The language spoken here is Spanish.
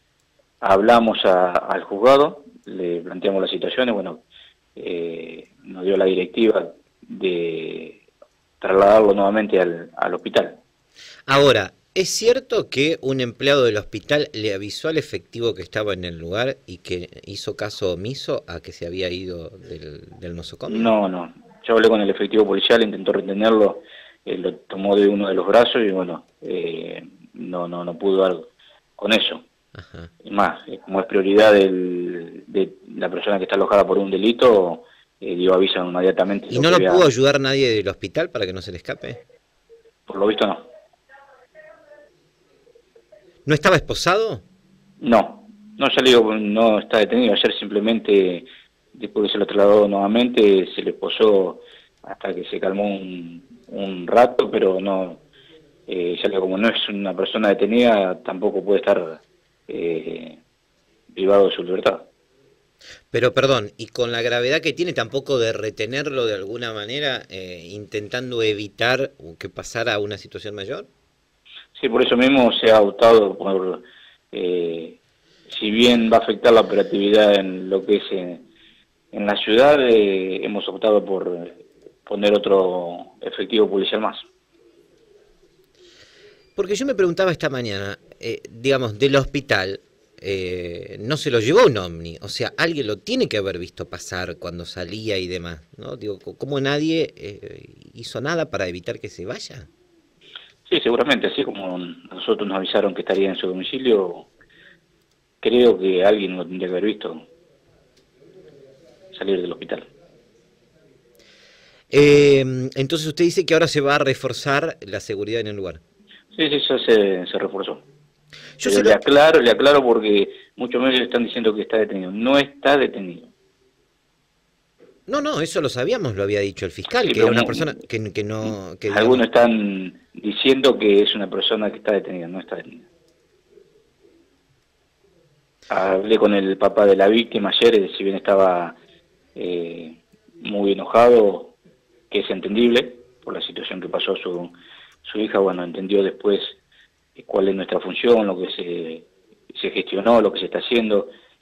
hablamos al juzgado, le planteamos la situación y bueno, eh, nos dio la directiva de trasladarlo nuevamente al hospital. Ahora, ¿Es cierto que un empleado del hospital le avisó al efectivo que estaba en el lugar y que hizo caso omiso a que se había ido del, del nosocomio? No, no. Yo hablé con el efectivo policial, intentó retenerlo, lo tomó de uno de los brazos y bueno, eh, no, no, no pudo dar con eso. Ajá. Y más, eh, como es prioridad de la persona que está alojada por un delito, eh, dio aviso inmediatamente. ¿Y no lo pudo ayudar nadie del hospital para que no se le escape? Por lo visto no. ¿No estaba esposado? No, no, ya le digo, no está detenido. Ayer simplemente, después que se lo trasladó nuevamente, se le posó hasta que se calmó un, rato, pero no, eh, ya digo, como no es una persona detenida, tampoco puede estar eh, privado de su libertad. Pero perdón, y con la gravedad que tiene tampoco de retenerlo de alguna manera, eh, intentando evitar que pasara a una situación mayor? Sí, por eso mismo se ha optado por, eh, si bien va a afectar la operatividad en lo que es en, la ciudad, eh, hemos optado por poner otro efectivo policial más. Porque yo me preguntaba esta mañana, eh, digamos, del hospital, eh, no se lo llevó un ovni, o sea, alguien lo tiene que haber visto pasar cuando salía y demás, ¿no? Digo, ¿cómo nadie eh, hizo nada para evitar que se vaya? Sí, seguramente, así como nosotros nos avisaron que estaría en su domicilio, creo que alguien lo tendría que haber visto salir del hospital. Eh, entonces usted dice que ahora se va a reforzar la seguridad en el lugar. Sí, sí, eso se, se reforzó. Yo le aclaro, le aclaro porque muchos medios están diciendo que está detenido. No está detenido. No, no, eso lo sabíamos, lo había dicho el fiscal, que era una persona que, que no... Que, algunos están diciendo que es una persona que está detenida, no está detenida. Hablé con el papá de la víctima ayer, si bien estaba eh, muy enojado, que es entendible por la situación que pasó su, su hija, bueno, entendió después cuál es nuestra función, lo que se, se gestionó, lo que se está haciendo.